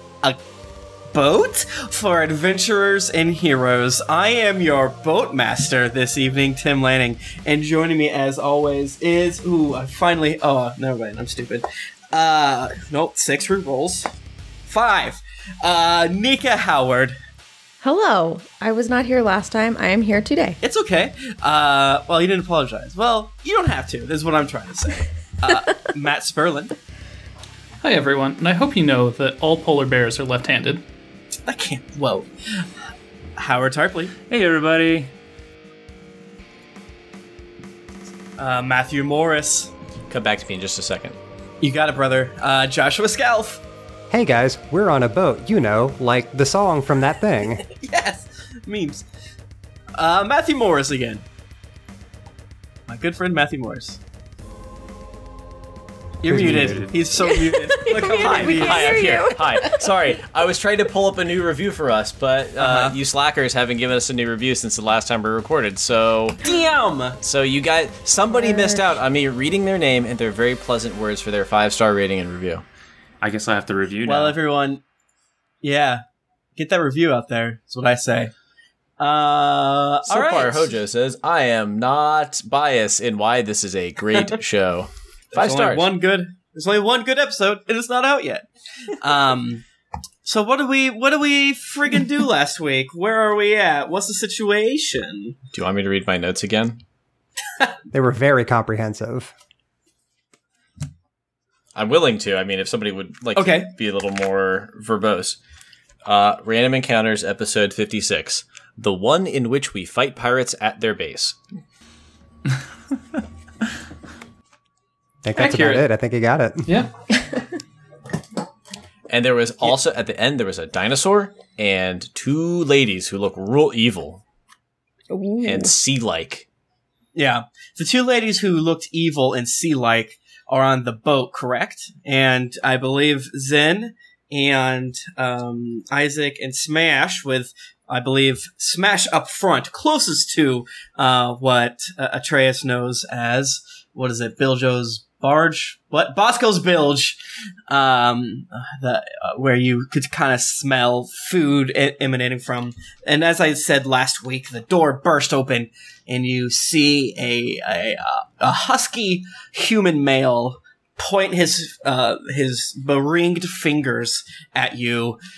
A boat for adventurers and heroes. I am your boat master this evening, Tim Lanning, and joining me as always is ooh, I finally oh never mind, I'm stupid. Uh nope, six rolls. Five. Uh Nika Howard. Hello. I was not here last time. I am here today. It's okay. Uh well you didn't apologize. Well, you don't have to, this is what I'm trying to say. Uh, Matt Sperlin. Hi, everyone, and I hope you know that all polar bears are left handed. I can't whoa. Howard Tarpley. Hey, everybody. Uh, Matthew Morris. Come back to me in just a second. You got it, brother. Uh, Joshua Scalf. Hey guys, we're on a boat, you know, like the song from that thing. Yes, memes. Uh, Matthew Morris again. My good friend Matthew Morris. You're muted. muted? He's so muted. Look how high We he is. Hi, I'm here. Hi. Sorry, I was trying to pull up a new review for us, but uh, Uh-huh. you slackers haven't given us a new review since the last time we recorded. So, Damn. so you guys, somebody missed out on me reading their name and their very pleasant words for their five star rating and review. I guess I have to review now. Well, everyone, yeah, get that review out there. That's what I say. Uh, So all right. far, Hojo says, "I am not biased in why this is a great show." Five There's stars. One good. There's only one good episode, and it's not out yet. Um. So what did we what did we friggin' do last week? Where are we at? What's the situation? Do you want me to read my notes again? They were very comprehensive. I'm willing to. I mean, if somebody would like Okay. to be a little more verbose. Uh, Random Encounters, episode 56. The one in which we fight pirates at their base. I think that's Accurate. about it. I think you got it. Yeah. And there was also, at the end, there was a dinosaur and two ladies who look real evil Ooh. and sea like. Yeah, the two ladies who looked evil and sea-like are on the boat, correct? And I believe Zen and um, Isaac and Smash with. I believe Smash up front, closest to uh, what uh, Atreus knows as what is it, Biljo's barge? What Bosco's bilge? Um, the uh, where you could kind of smell food emanating from. And as I said last week, the door burst open, and you see a a, uh, a husky human male point his uh, his beringed fingers at you,